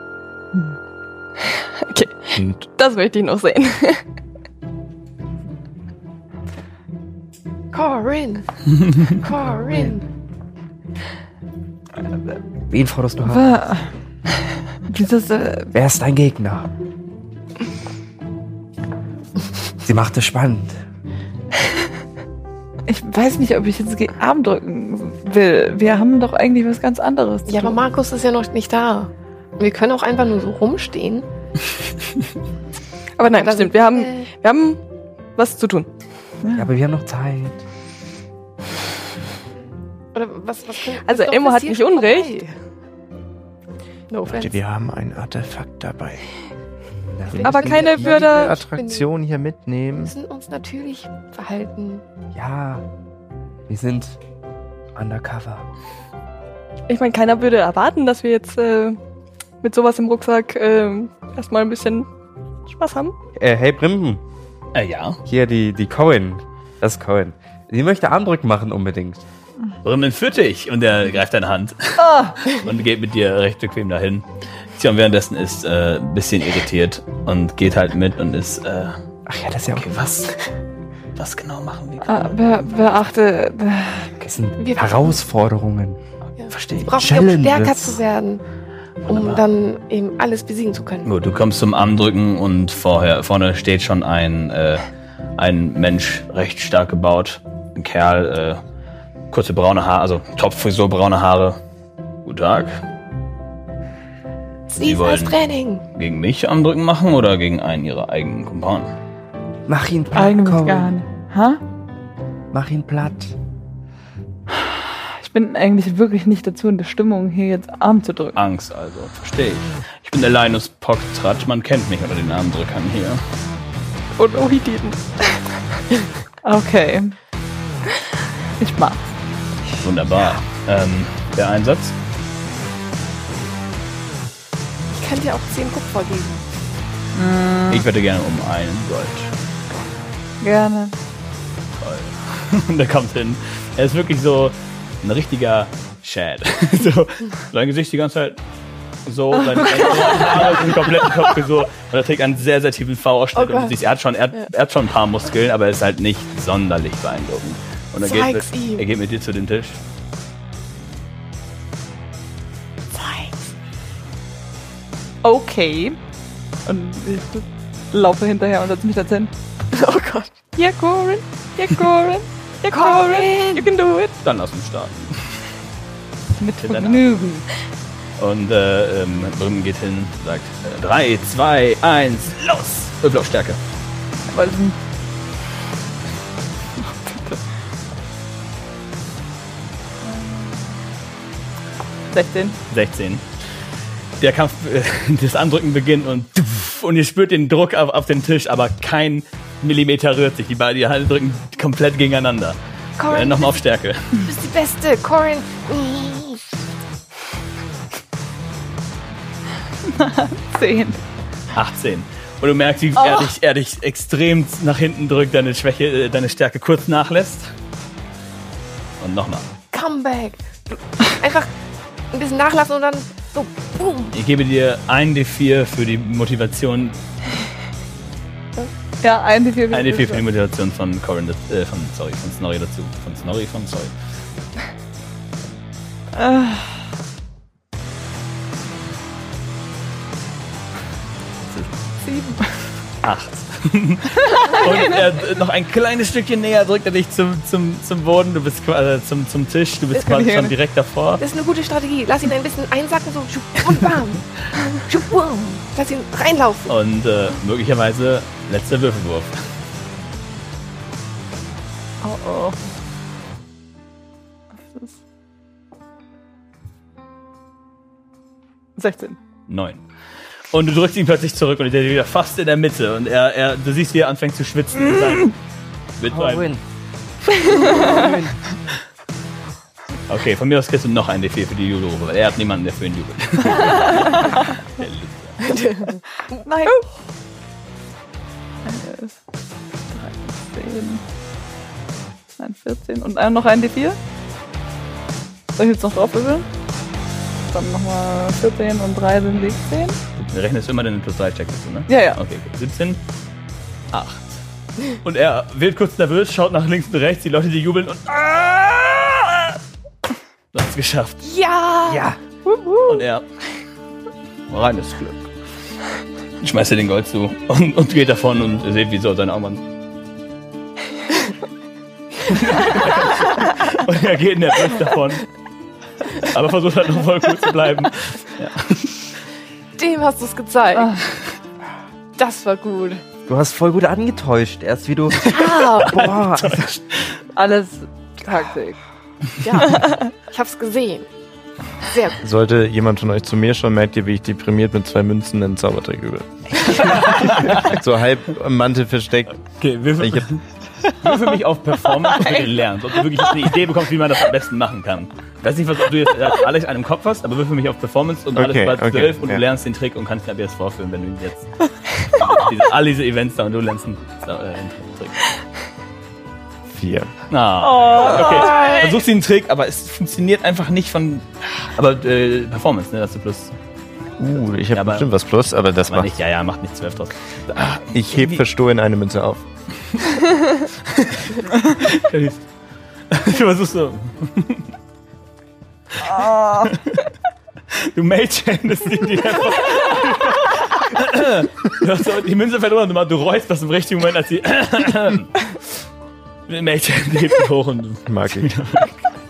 Okay, Und das möchte ich noch sehen. Corin! Corin! Wen forderst du haben? Dieses, äh, Wer ist dein Gegner? Sie macht es spannend. ich weiß nicht, ob ich jetzt gegen Arm drücken will. Wir haben doch eigentlich was ganz anderes. Ja, aber. Markus ist ja noch nicht da. Wir können auch einfach nur so rumstehen. Aber nein, so, stimmt, wir haben, äh, wir haben was zu tun. Ja, aber wir haben noch Zeit. Oder was, was Also, das hat nicht Unrecht. vorbei. No offense. wir haben ein Artefakt dabei. Aber keine Eine würde. Attraktion hier Wir mitnehmen. müssen uns natürlich verhalten. Ja, wir sind undercover. Ich meine, keiner würde erwarten, dass wir jetzt äh, mit sowas im Rucksack äh, erstmal ein bisschen Spaß haben. Äh, hey Brimben, Äh, ja. hier die, die Cohen. Das ist Cohen. Sie möchte Armdrücken machen unbedingt. Brimmen führt dich und er greift deine Hand und geht mit dir recht bequem dahin. Sion währenddessen ist äh, ein bisschen irritiert und geht halt mit und ist, äh, Ach ja, das ist ja auch. okay, was? Was genau machen wir? Ah, be beachte, be Das sind Wir- Herausforderungen. Ja. Verstehe ich. Brauchen wir, um stärker zu werden, um Wunderbar. dann eben alles besiegen zu können. Gut, du kommst zum Armdrücken und vorher, vorne steht schon ein, äh, ein Mensch, recht stark gebaut. Ein Kerl, äh, kurze braune Haare, also Topfrisur, braune Haare. Guten Tag. Sie wollen- Training. Gegen mich Armdrücken machen oder gegen einen ihrer eigenen Kumpanen? Mach ihn platt, eigentlich Cohen. gar nicht. Ha? Mach ihn platt. bin eigentlich wirklich nicht dazu in der Stimmung, hier jetzt Arm zu drücken. Angst also, verstehe ich. Ich bin der Linus Pocktratsch, man kennt mich unter den Armdrückern hier. Und oh, he didn't. Okay. Ich mach. Wunderbar. Ähm, der Einsatz? Ich kann dir auch 10 Kupfer geben. Ich würde gerne um einen Gold. Gerne. Und er kommt hin. Er ist wirklich so ein richtiger Shad. so, sein Gesicht die ganze Zeit so, seine Haare sind komplett im Kopf so. Und er trägt einen sehr, sehr tiefen V-Ausschnitt. Oh und siehst, er hat, schon, er, hat, er hat schon ein paar Muskeln, aber er ist halt nicht sonderlich beeindruckend. Und er geht, Zeig's mit, ihm. er geht mit dir zu dem Tisch. Okay. Und ich laufe hinterher und setze mich da hin. Oh Gott. Ja, Corin. Ja, Corin. Ja, Corin. You can do it. Dann lass uns starten. Mit Vergnügen. Und äh, ähm, Brim geht hin, sagt 3, 2, 1, los! Würfel auf Stärke. Weil 16. 16. Der Kampf, äh, das Andrücken beginnt und und ihr spürt den Druck auf, auf den Tisch, aber kein Millimeter rührt sich. Die beiden die Hände drücken komplett gegeneinander. Äh, Corin, Nochmal auf Stärke. du bist die Beste. Corin. 10. 18. Und du merkst, wie er, dich, er dich extrem nach hinten drückt, deine Schwäche, äh, deine Stärke kurz nachlässt. Und nochmal. Comeback. Einfach ein bisschen nachlassen und dann so, boom. Ich gebe dir ein D4 für die Motivation, Ja, ein D4. ein D4 für die Motivation von Corin, äh, von, sorry, von Snorri dazu. Von Snorri, von sorry. Sieben. Acht. Und er, äh, noch ein kleines Stückchen näher drückt er dich zum, zum, zum Boden, du bist quasi zum, zum Tisch, du bist quasi schon direkt davor. Das ist eine gute Strategie. Lass ihn ein bisschen einsacken, so und bam. Lass ihn reinlaufen. Und äh, möglicherweise letzter Würfelwurf. Oh oh. Das ist 16. Neun. Und du drückst ihn plötzlich zurück und er ist wieder fast in der Mitte. Und er, er du siehst, wie er anfängt zu schwitzen. Mit mit seinem, okay, von mir aus kriegst du noch ein D4 für die Jubelrufe, weil er hat niemanden, der für ihn jubelt. der. Nein. Eines, 13, nein, 14 und ein, noch ein D4. Soll ich jetzt noch drauf würfeln? Dann nochmal 14 und 3 sind 16. Du rechnest immer den plus 3 Check dazu, ne? Ja, ja. Okay, gut. 17, 8. Und er wird kurz nervös, schaut nach links und rechts, die Leute, die jubeln und. Ah! Du hast es geschafft. Ja. Ja. Und er. Reines Glück. Schmeißt dir den Gold zu und, und geht davon und ihr seht, wie so seine Augen. und er geht nervös davon. Aber versucht halt noch voll cool zu bleiben. Dem hast du es gezeigt. Ah. Das war gut. Du hast voll gut angetäuscht. Erst wie du. Ah, Boah. Alles Taktik. ja. Ich hab's gesehen. Sehr gut. Sollte jemand von euch zu mir schauen, merkt ihr, wie ich deprimiert mit zwei Münzen einen Zaubertrick übe. so halb am Mantel versteckt. Okay, würfel, Ich hab, würfel mich auf Performance lernst. Ob du wirklich eine Idee bekommst, wie man das am besten machen kann. Ich weiß nicht, was ob du jetzt alles in einem Kopf hast, aber würfel mich auf Performance und alles Okay, bei okay, 12 und ja. du lernst den Trick und kannst ihn ab jetzt vorführen, wenn du ihn jetzt. diese, alle diese Events da und du lernst einen, äh, einen Trick. vier. Ah, okay. Versuchst den Trick, aber es funktioniert einfach nicht von. Aber äh, Performance, ne? Das du plus. Uh, ich habe Ja, aber- bestimmt was plus, aber das Aber macht. nicht, ja, ja, macht nicht 12 draus. Ich heb verstohlen eine Münze auf. Du versuchst so. Du Mage-Handest die, die einfach. Du hast die Münze verloren, du, du räusperst im richtigen Moment, als die. Der Mage-Hand hebt hoch und Mag ich.